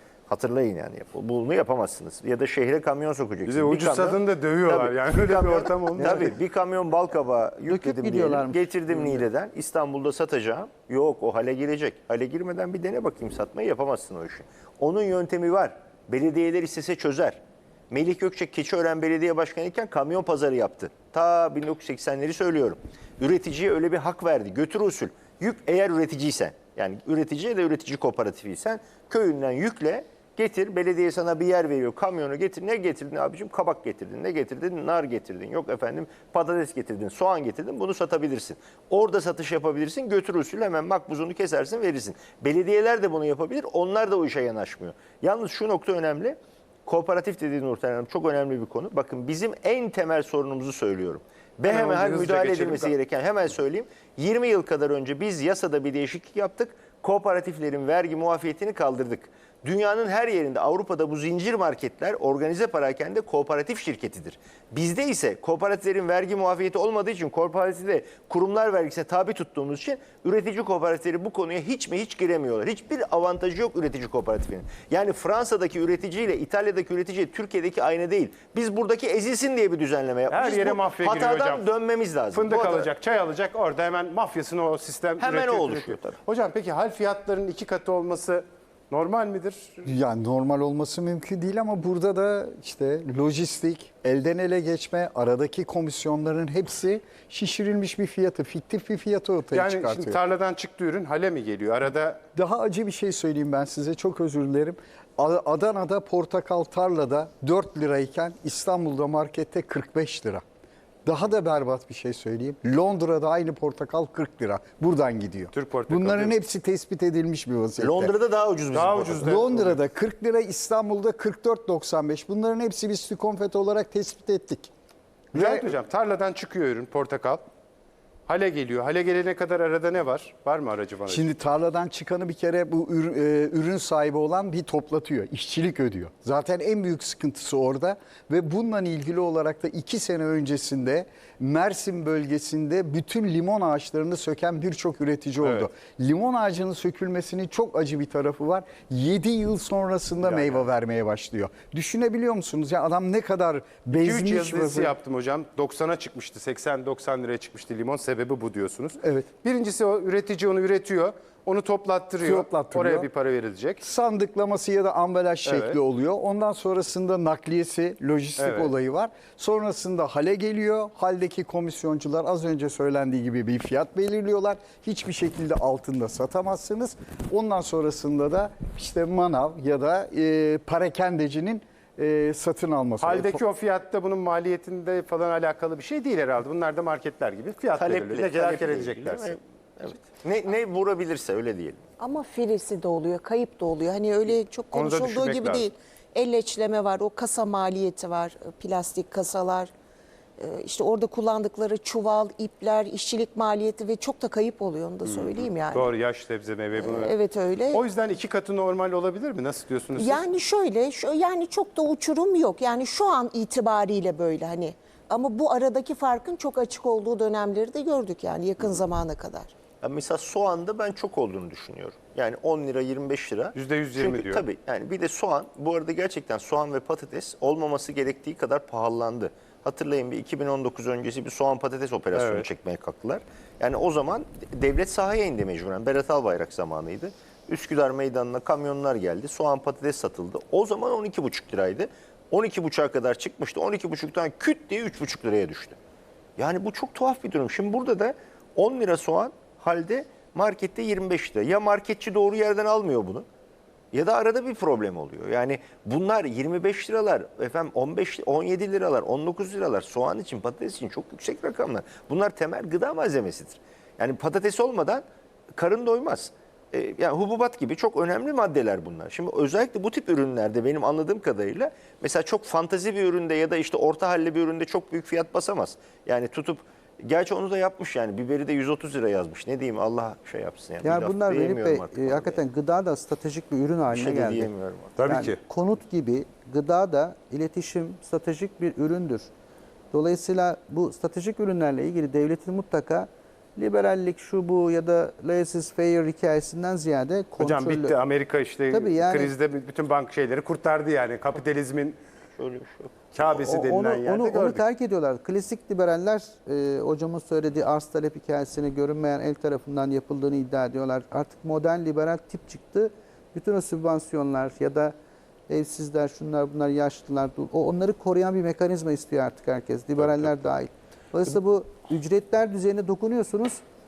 Hatırlayın yani. Bunu yapamazsınız. Ya da şehre kamyon sokacaksınız. Bize ucuz satın da dövüyorlar. Yani öyle bir kamyon- ortam olmuş. Tabii bir kamyon bal kabağı yükledim diyelim. Getirdim Niğde'den. İstanbul'da satacağım. Yok o hale girecek. Hale girmeden bir dene bakayım satmayı yapamazsın o işi. Onun yöntemi var. Belediyeler istese çözer. Melih Gökçek Keçiören Belediye Başkanı iken kamyon pazarı yaptı. Ta 1980'leri söylüyorum. Üreticiye öyle bir hak verdi. Götür usul. Yük eğer üreticiysen. Yani üretici ya da üretici kooperatifiysen köyünden yükle Getir belediye sana bir yer veriyor. Kamyonu getir. Ne getirdin abicim? Kabak getirdin. Ne getirdin? Nar getirdin. Yok efendim patates getirdin. Soğan getirdin. Bunu satabilirsin. Orada satış yapabilirsin. Götür usul hemen makbuzunu kesersin verirsin. Belediyeler de bunu yapabilir. Onlar da o işe yanaşmıyor. Yalnız şu nokta önemli. Kooperatif dediğin Nurten Hanım çok önemli bir konu. Bakın bizim en temel sorunumuzu söylüyorum. Ve Hemen hemen müdahale edilmesi gereken hemen söyleyeyim. 20 yıl kadar önce biz yasada bir değişiklik yaptık. Kooperatiflerin vergi muafiyetini kaldırdık. Dünyanın her yerinde Avrupa'da bu zincir marketler organize parakende kooperatif şirketidir. Bizde ise kooperatiflerin vergi muafiyeti olmadığı için kooperatife kurumlar vergisine tabi tuttuğumuz için üretici kooperatifleri bu konuya hiç mi hiç giremiyorlar. Hiçbir avantajı yok üretici kooperatifinin. Yani Fransa'daki üreticiyle İtalya'daki üretici Türkiye'deki aynı değil. Biz buradaki ezilsin diye bir düzenleme yapmışız. Her yere Bu mafya giriyor Hatadan hocam. dönmemiz lazım. Fındık alacak, çay alacak orada hemen mafyasını o sistem Hemen üretiyor, o oluşuyor üretiyor. tabii. Hocam peki hal fiyatlarının iki katı olması normal midir? Yani normal olması mümkün değil ama burada da işte lojistik, elden ele geçme, aradaki komisyonların hepsi şişirilmiş bir fiyatı, fiktif bir fiyatı ortaya Yani çıkartıyor. şimdi tarladan çıktı ürün hale mi geliyor? Arada Daha acı bir şey söyleyeyim ben size çok özür dilerim. Adana'da portakal tarlada 4 lirayken İstanbul'da markette 45 lira. Daha da berbat bir şey söyleyeyim. Londra'da aynı portakal 40 lira. Buradan gidiyor. Türk portakalı Bunların hepsi tespit edilmiş bir vaziyette. Londra'da daha ucuz bizim daha portakal. ucuz da- Londra'da 40 lira, İstanbul'da 44.95. Bunların hepsi biz konfet olarak tespit ettik. Mücahit Hocam tarladan çıkıyor ürün portakal. Hale geliyor. Hale gelene kadar arada ne var? Var mı aracı bana? Şimdi tarladan çıkanı bir kere bu ür- e, ürün sahibi olan bir toplatıyor. işçilik ödüyor. Zaten en büyük sıkıntısı orada ve bununla ilgili olarak da iki sene öncesinde Mersin bölgesinde bütün limon ağaçlarını söken birçok üretici oldu. Limon ağacının sökülmesinin çok acı bir tarafı var. 7 yıl sonrasında meyve vermeye başlıyor. Düşünebiliyor musunuz? Ya adam ne kadar 2-3 bezmiş yazı dizisi vaziyette- yaptım hocam. 90'a çıkmıştı. 80-90 liraya çıkmıştı limon. Sebebi bu diyorsunuz. Evet. Birincisi o üretici onu üretiyor. Onu toplattırıyor. Toplattırıyor. Oraya bir para verilecek. sandıklaması ya da ambalaj Evet. şekli oluyor. Ondan sonrasında nakliyesi, lojistik Evet. olayı var. Sonrasında hale geliyor. Haldeki komisyoncular az önce söylendiği gibi bir fiyat belirliyorlar. Hiçbir şekilde altında satamazsınız. Ondan sonrasında da işte manav ya da e, parakendecinin e, satın alması. Haldeki o fiyatta bunun maliyetinde falan alakalı bir şey değil herhalde. Bunlar da marketler gibi fiyat Talepli, belirliyor. Ne kadar taleple edeceklerse. Evet. Ne, ne vurabilirse öyle diyelim. Ama firisi de oluyor, kayıp da oluyor. Hani öyle çok Onu da konuşulduğu düşünmek gibi lazım. değil. Elleçleme var, o kasa maliyeti var, plastik kasalar. Ee, işte orada kullandıkları çuval, ipler, işçilik maliyeti ve çok da kayıp oluyor onu da söyleyeyim yani. Doğru yaş sebze meyve bunu. Evet öyle. O yüzden iki katı normal olabilir mi? Nasıl diyorsunuz siz? Yani şöyle, şu, yani çok da uçurum yok. Yani şu an itibariyle böyle hani. Ama bu aradaki farkın çok açık olduğu dönemleri de gördük yani yakın zamana kadar. Ya mesela soğanda ben çok olduğunu düşünüyorum. Yani 10 lira 25 lira. %120 Çünkü diyor. Tabii yani bir de soğan bu arada gerçekten soğan ve patates olmaması gerektiği kadar pahalandı. Hatırlayın bir 2019 öncesi bir soğan patates operasyonu Evet. çekmeye kalktılar. Yani o zaman devlet sahaya indi mecburen. Berat Albayrak zamanıydı. Üsküdar meydanına kamyonlar geldi. Soğan patates satıldı. O zaman 12,5 liraydı. 12,5'a kadar çıkmıştı. 12,5'tan küt diye 3,5 liraya düştü. Yani bu çok tuhaf bir durum. Şimdi burada da 10 lira soğan halde markette 25 lira. Ya marketçi doğru yerden almıyor bunu ya da arada bir problem oluyor. Yani bunlar 25 liralar, efendim 15 17 liralar, 19 liralar soğan için, patates için çok yüksek rakamlar. Bunlar temel gıda malzemesidir. Yani patates olmadan karın doymaz. Ee, yani hububat gibi çok önemli maddeler bunlar. Şimdi özellikle bu tip ürünlerde benim anladığım kadarıyla mesela çok fantazi bir üründe ya da işte orta halli bir üründe çok büyük fiyat basamaz. Yani tutup Gerçi onu da yapmış yani. Biberi de 130 lira yazmış. Ne diyeyim Allah şey yapsın yani. Bir Yani laf bunlar Velip diyemiyorum Bey artık e, hakikaten gıda da stratejik bir ürün haline şey de geldi. diyemiyorum. Tabii Yani ki. konut gibi gıda da iletişim stratejik bir üründür. Dolayısıyla bu stratejik ürünlerle ilgili devletin mutlaka liberallik şu bu ya da laissez-faire hikayesinden ziyade kontrollü. Hocam bitti Amerika işte Tabii yani- krizde bütün bank şeyleri kurtardı yani. Kapitalizmin Şöyle bir şey yok. Kabe'si O- denilen onu, yerde onu, onu gördük. terk ediyorlar. Klasik liberaller e, hocamın söylediği arz talep hikayesini görünmeyen el tarafından yapıldığını iddia ediyorlar. Artık modern liberal tip çıktı. Bütün o sübvansiyonlar ya da evsizler, şunlar bunlar, yaşlılar, o onları koruyan bir mekanizma istiyor artık herkes. Liberaller dahil. Dolayısıyla bu ücretler düzenine dokunuyorsunuz.